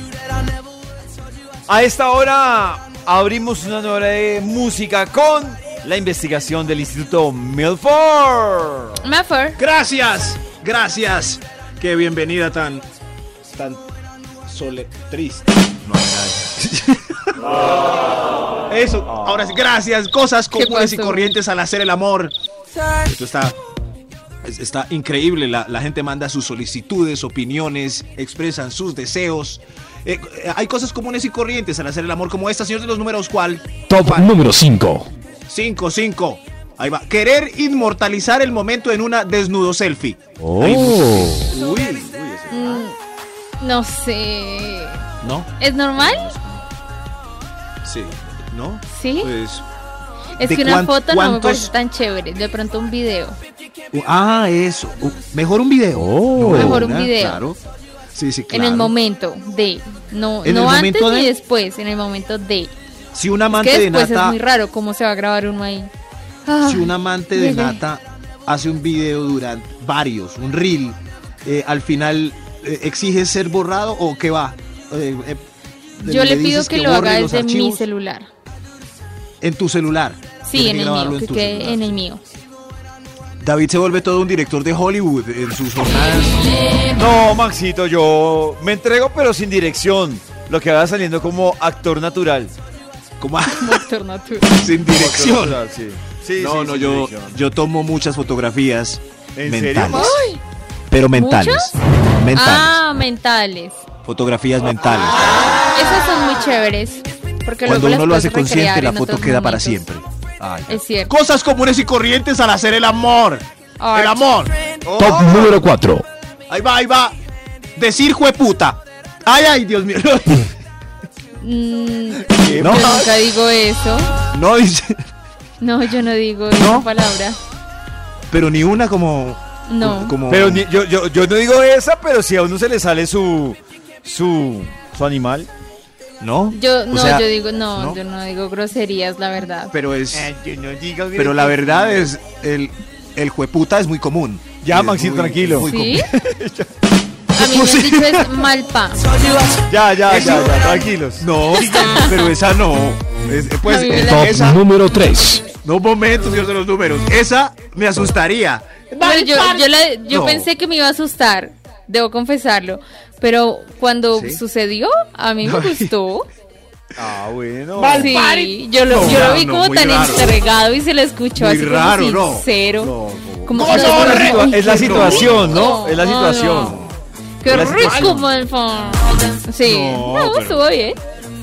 A esta hora abrimos una nueva hora de música con la investigación del Instituto Milford. Mejor. Gracias, gracias. Qué bienvenida tan, tan sole triste. Eso, ahora sí, gracias. Cosas ¿Qué comunes y pasó? corrientes al hacer el amor. Esto está, es- está increíble. La, la gente manda sus solicitudes, opiniones, expresan sus deseos. Eh, eh, hay cosas comunes y corrientes al hacer el amor, como esta, señor de los números, ¿cuál? Top número 5. 5, 5. Ahí va. Querer inmortalizar el momento en una desnudo selfie. Ahí- Uy, uy, ese- Mm. No sé. ¿No? ¿Es normal? Sí. ¿No? Sí. Pues. Es ¿De que una cuán- foto no me cuántos- parece tan chévere. De pronto un video. uh, ah, eso. Uh, mejor un video. Oh. de Mejor un una, video. Claro. Sí, sí, En el claro. momento de. No, En no el antes momento ni de- después. En el momento de. Si un Es que amante de después es nata. muy raro cómo se va a grabar uno ahí. Ah, Si un amante de bebé. nata hace un video durante varios, un reel, eh, al final eh, exige ser borrado o qué va. Eh, eh, Yo le pido dices que, lo borre haga los desde mi archivos celular. En tu celular. Sí, Tienes en que el grabarlo mío. Que tu quede celular. en el mío. David se vuelve todo un director de Hollywood en sus jornadas. No, Maxito, yo me entrego pero sin dirección. Lo que va saliendo como actor natural. Como Doctor Natura. sin Actor dirección. natural, sí. Sí, no, sí, no, sin yo, dirección. yo tomo muchas fotografías ¿En serio, mentales. Max? Ay. Pero mentales. Mentales. Ah, mentales. Fotografías mentales. Esas son muy chéveres. Porque Cuando luego uno las lo hace puedes consciente, recrear la en foto otros queda para momentos. siempre. Ay, Es cierto. Cosas comunes y corrientes al hacer el amor. Art. El amor. Top número 4. Ahí va, ahí va. Decir jueputa. Ay, ay, Dios mío. Mm, Yo No, nunca digo eso. no dice. No, yo no digo esa palabra. Pero ni una como. No. Como, Pero ni- yo, yo, yo no digo esa, pero si a uno se le sale su su, su animal. No. Yo O no, sea, yo digo no, ¿no? yo no digo groserías, la verdad. Pero es. Eh, Pero la verdad es. El, el jueputa es muy común. Ya, Es Maxito, muy- tranquilo. muy ¿Sí? común. A mí me han dicho es malpa. Ya, ya, ya, ya, tranquilos. No, pero esa no. Es- pues A mí me la- esa. Top número 3. No, un momento, señor de los números. Esa me asustaría. Pero yo yo, la- yo No. pensé que me iba a asustar, debo confesarlo. Pero cuando ¿Sí? sucedió, a mí me gustó. Ah, bueno. Sí, yo lo, No, yo lo no, vi no, como muy tan raro. entregado y se lo escuchó Muy así como raro, no. sincero. Como Es la situa- es la qué situación, ¿no? Es la No, situación. no. Qué No es rico, malo. malpa. Sí, No, no, pero- estuvo bien.